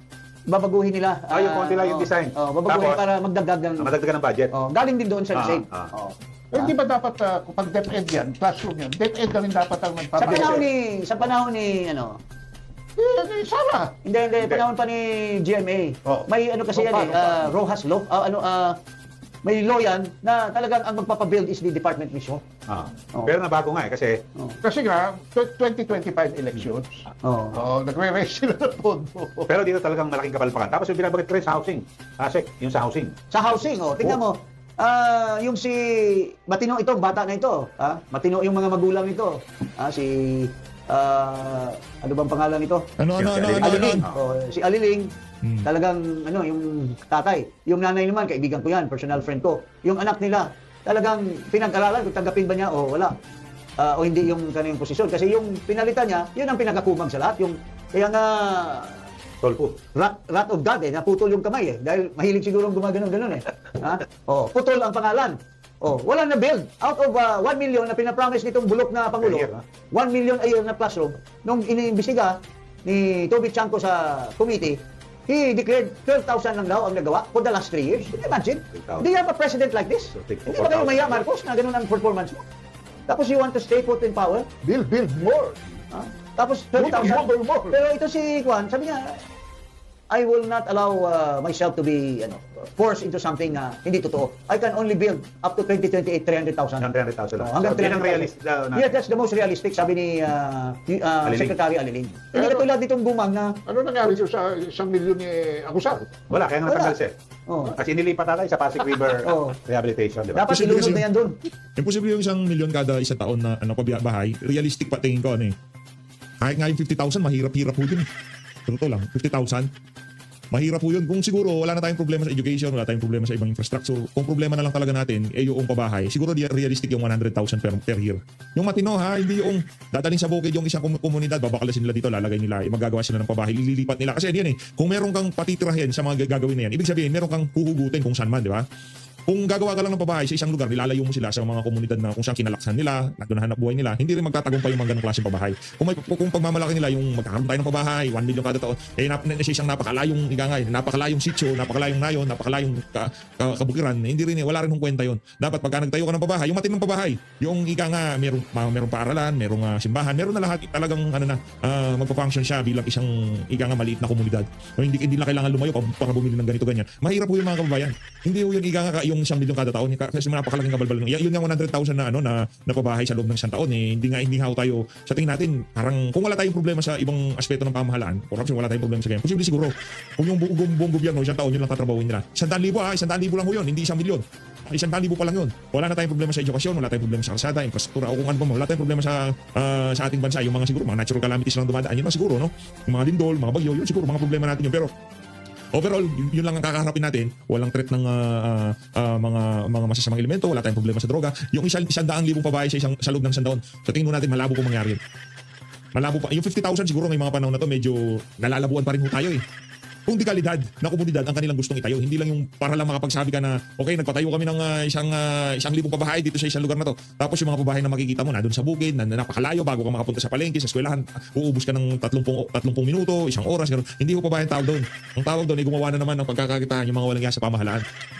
babaguhin nila. Ah, yung konti lang yung oo. design. Oh, babaguhin Tapos, para magdagdag ng... Ah, Madagdagan ng budget. Oh, galing din doon sa Ah, ah. Oh. Eh, di ba dapat uh, pag DepEd yan, classroom yan, DepEd na rin dapat ang Sa panahon ni sa panahon ni ano, Eh, eh, sana. Hindi, hindi. Hindi. Panahon pa ni GMA. Oh. May ano kasi Oh, yan eh, ah, Rojas Law. Ah, ano, ah, may law yan na talagang ang magpapabuild is the department mismo. Ah. Oo. Pero nabago nga eh, kasi Kasi nga, tw- 2025 elections, Oh. oh, nagre-raise sila ng pondo. pero dito talagang malaking kapalpakan. Tapos yung binabagit ko rin sa housing. Asek, yung sa housing. Sa housing, oh, tingnan mo. Ah, yung si matino ito, bata na ito, ah, matino yung mga magulang nito. Ah, si ah, ano bang pangalan nito? Ano, ano, ano, ano, ano, Aliling. ano? Oh, si Aliling, Hmm. talagang ano, yung tatay. Yung nanay naman, kaibigan ko yan, personal friend ko. Yung anak nila, talagang pinag-aralan kung tanggapin ba niya o wala. Ah, o hindi yung kanyang posisyon. Kasi yung pinalitan niya, yun ang pinakakumag sa lahat. Yung, kaya nga, Tolpo. rat, rat of God eh, naputol yung kamay eh. Dahil mahilig siguro gumagano-ganon eh. Ha? Oh, putol ang pangalan. Oh, wala na build. Out of uh, 1 million na pinapromise nitong bulok na Pangulo, A year, ha? 1 million a year na classroom, nung iniimbestiga ni Toby Chanco sa committee, he declared 12,000 lang daw ang nagawa for the last 3 years. Can you imagine? 12,000. Do you have a president like this? So, Hindi ba kayo 4,000. maya, Marcos, na ganun ang performance mo? Tapos you want to stay put in power? Build, build more. Ha? Tapos More, 12,000. more, more. Pero ito si Juan, sabi niya, I will not allow uh, myself to be ano, forced into something na hindi totoo. I can only build up to 2028 300,000. Hanggang 300,000 lang. Oh, hanggang So, yun ang 300,000. realist daw natin. Yes, that's the most realistic, sabi ni uh, uh, Aliling. Secretary Aliling. Hindi Pero- katulad nitong gumang na, Ano nangyari sa isang milyon ni Agusar? Wala, kaya nga Wala. natanggal siya. oh, Kasi inilipat ata sa Pasig River Oo. Rehabilitation, di ba? dapat ilunod na yan doon. Imposible yung isang milyon kada isang taon na ano bahay. Realistic pa tingin ko ano eh. Kahit nga yung 50,000, mahirap-hirap po eh. Totoo lang, 50,000. Mahirap po yun. Kung siguro wala na tayong problema sa education, wala tayong problema sa ibang infrastructure, kung problema na lang talaga natin, eh yung pabahay, siguro realistic yung 100,000 per, per year. Yung matino ha, hindi yung dadaling sa bukid yung isang kom- komunidad, babakalasin nila dito, lalagay nila, eh, magagawa sila ng pabahay, ililipat nila. Kasi yan eh, kung meron kang patitirahin sa mga gagawin na yan, ibig sabihin, meron kang huhugutin kung saan man, di ba? Kung gagawa ka lang ng pabahay sa isang lugar, nilalayo mo sila sa mga komunidad na kung saan kinalaksan nila, na hanap buhay nila, hindi rin magtatagumpay yung mga ganong klaseng pabahay. Kung may kung pagmamalaki nila yung magkakaroon tayo ng pabahay, 1 million kada taon, eh nap, na, sa isang napakalayong igangay, napakalayong sitio, napakalayong nayon, napakalayong ka, ka, kabukiran, eh, hindi rin eh, wala rin hong kwenta yun. Dapat pagka nagtayo ka ng pabahay, yung matinong pabahay, yung ika nga, merong, merong paaralan, merong ah, simbahan, meron na lahat talagang ano na, ah, magpa-function siya bilang isang ika nga maliit na komunidad. O hindi, hindi na kailangan lumayo pa, para bumili ng ganito ganyan. Mahirap po yung mga kababayan. Hindi po yung ika nga yung isang milyon kada taon, kasi napakalaking kabalbal. Yun yung 100,000 na ano na napabahay sa loob ng isang taon eh. Hindi nga hindi nga tayo sa tingin natin parang kung wala tayong problema sa ibang aspeto ng pamahalaan, corruption wala tayong problema sa ganyan. Posible siguro kung yung buong, buong, buong gobyerno isang taon yun lang tatrabahuin nila. Isang daan libo ah, isang daan libo lang ho yun, hindi isang milyon. Isang libo pa lang yun. Wala na tayong problema sa edukasyon, wala tayong problema sa kalsada, infrastruktura, o kung ano pa mo. Wala tayong problema sa ah, sa ating bansa. Yung mga siguro, mga natural calamities lang dumadaan. Yun lang siguro, no? Yung mga lindol, mga bagyo, yun siguro, mga problema natin yun. Pero Overall, yun, lang ang kakaharapin natin. Walang threat ng ah, ah, mga mga masasamang elemento, wala tayong problema sa droga. Yung isang, isang daang libong pabahay sa isang sa loob ng isang taon. Sa tingin mo natin malabo po mangyari yun. Malabo pa. Yung 50,000 siguro may mga panahon na to medyo nalalabuan pa rin ho tayo eh. Kung di kalidad na komunidad ang kanilang gustong itayo, hindi lang yung para lang makapagsabi ka na okay, nagpatayo kami ng ah, isang ah, isang libong pabahay dito sa isang lugar na to. Tapos yung mga pabahay na makikita mo na doon sa bukid, na, na napakalayo bago ka makapunta sa palengke, sa eskwelahan, uubos ka ng 30 30 minuto, isang oras, ganun. Hindi ho pabahay ang tawag doon. Ang tawag doon ay gumawa na naman ng pagkakakitaan yung mga walang sa pamahalaan.